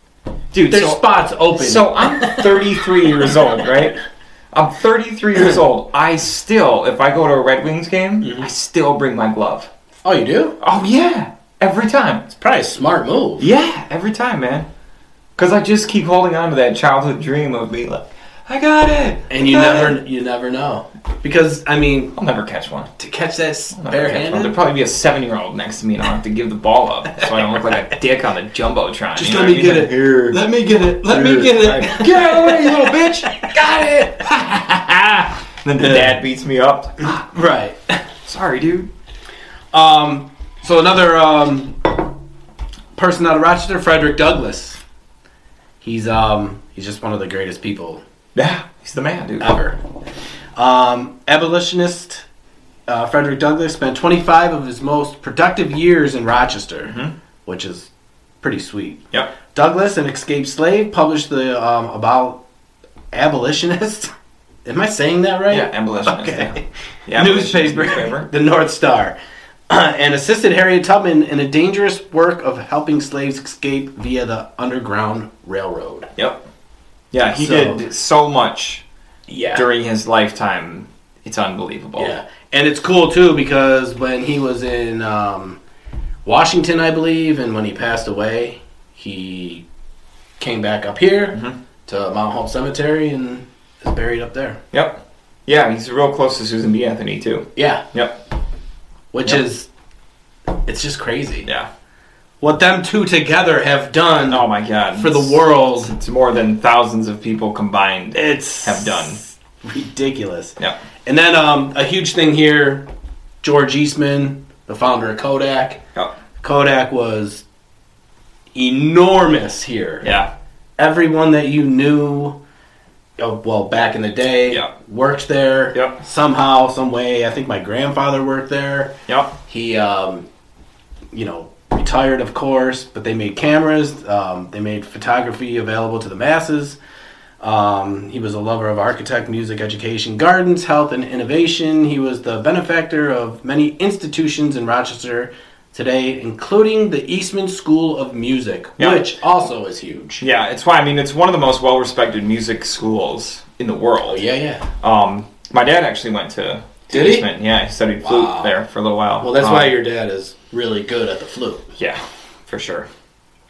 Dude, there's so, spots open. so I'm 33 years old, right? I'm 33 years old. I still, if I go to a Red Wings game, I still bring my glove. Mm-hmm. oh, you do? Oh, yeah. Every time. It's probably a smart move. Yeah, every time, man. Because I just keep holding on to that childhood dream of being like, I got it. And you I got never, it." you never know, because I mean, I'll never catch one. to catch that s- I'll never catch one. There'll barehanded, probably be a seven year old next to me and I'll have to give the ball up so I don't look like a dick on the Jumbotron. Just you know let what me I get mean? it. let me get it. Let me get Like, it. get out of the way, you little bitch. Got it. then the dad beats me up. Ah, Right. Sorry, dude. Um, so another um, person out of Rochester, Frederick Douglass. He's um, he's just one of the greatest people Yeah, he's the man, dude. ever. Um, abolitionist uh, Frederick Douglass spent 25 of his most productive years in Rochester, Mm-hmm. which is pretty sweet. Yep. Douglass, an escaped slave, published the um, about abolitionist. Am I saying that right? Yeah, abolitionist. Okay. Yeah. Yeah, abolitionist newspaper, newspaper. the North Star, and assisted Harriet Tubman in a dangerous work of helping slaves escape via the Underground Railroad. Yeah. Yep. Yeah, he So- did so much Yeah. during his lifetime. It's unbelievable. Yeah, and it's cool too because when he was in um, Washington, I believe, and when he passed away, he came back up here Mm-hmm. to Mount Hope Cemetery and is buried up there. Yep. Yeah, he's real close to Susan B. Anthony too. Yeah, Yep. which Yep. is it's just crazy Yeah. what them two together have done Oh my God. for the It's- world. It's more than thousands of people combined. It's Have done. ridiculous. Yep. And then um, a huge thing here, George Eastman, the founder of Kodak. Yep. Kodak was enormous here. Yeah. Everyone that you knew, uh, well, back in the day, Yeah. worked there Yep. somehow, some way. I think my grandfather worked there. Yep. He, um, you know, retired, of course, but they made cameras. Um, they made photography available to the masses. Um, he was a lover of architect, music, education, gardens, health, and innovation. He was the benefactor of many institutions in Rochester today, including the Eastman School of Music, Yeah. which also is huge. Yeah, it's why I mean it's one of the most well-respected music schools in the world. Oh, Yeah, yeah. Um, my dad actually went to. to Did he? Eastman. Yeah, he studied flute Wow. there for a little while. Well, that's Um, why your dad is really good at the flute. Yeah, for sure.